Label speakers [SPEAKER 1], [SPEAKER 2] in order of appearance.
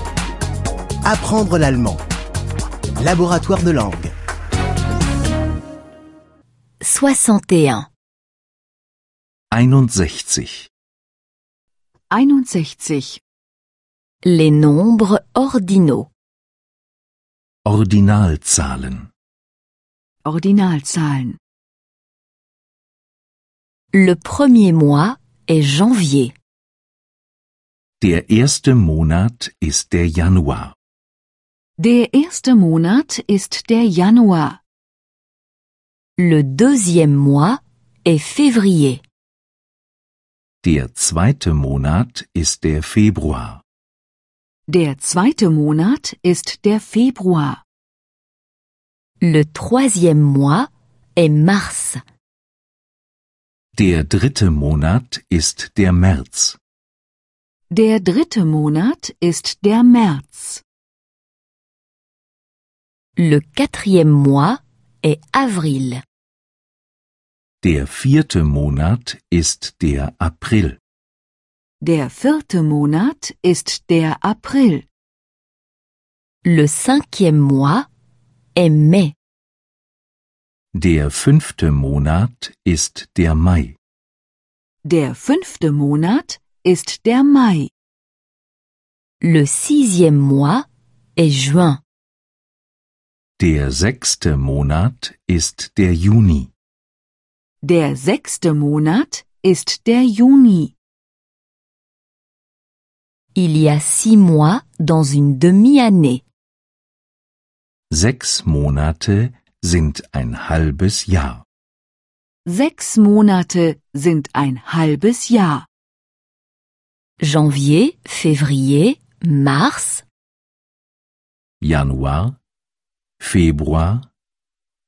[SPEAKER 1] Apprendre l'allemand. Laboratoire de langue.
[SPEAKER 2] 61.
[SPEAKER 3] 61.
[SPEAKER 4] 61.
[SPEAKER 2] Les nombres ordinaux.
[SPEAKER 3] Ordinalzahlen.
[SPEAKER 4] Ordinalzahlen.
[SPEAKER 2] Le premier mois est janvier.
[SPEAKER 3] Der erste Monat ist der Januar.
[SPEAKER 4] Der erste Monat ist der Januar.
[SPEAKER 2] Le deuxième mois est février.
[SPEAKER 3] Der zweite Monat ist der Februar.
[SPEAKER 4] Der zweite Monat ist der Februar.
[SPEAKER 2] Le troisième mois est mars.
[SPEAKER 3] Der dritte Monat ist der März.
[SPEAKER 4] Der dritte Monat ist der März.
[SPEAKER 2] Le quatrième mois est avril.
[SPEAKER 3] Der vierte Monat ist der April.
[SPEAKER 4] Der vierte Monat ist der April.
[SPEAKER 2] Le cinquième mois est mai.
[SPEAKER 3] Der fünfte Monat ist der Mai.
[SPEAKER 4] Der fünfte Monat ist der Mai.
[SPEAKER 2] Le sixième mois est juin.
[SPEAKER 3] Der sechste Monat ist der Juni.
[SPEAKER 4] Der sechste Monat ist der Juni.
[SPEAKER 2] Il y a six mois dans une demi-année.
[SPEAKER 3] Sechs Monate sind ein halbes Jahr.
[SPEAKER 4] Sechs Monate sind ein halbes Jahr.
[SPEAKER 2] Janvier, février, mars,
[SPEAKER 3] Januar, Februar,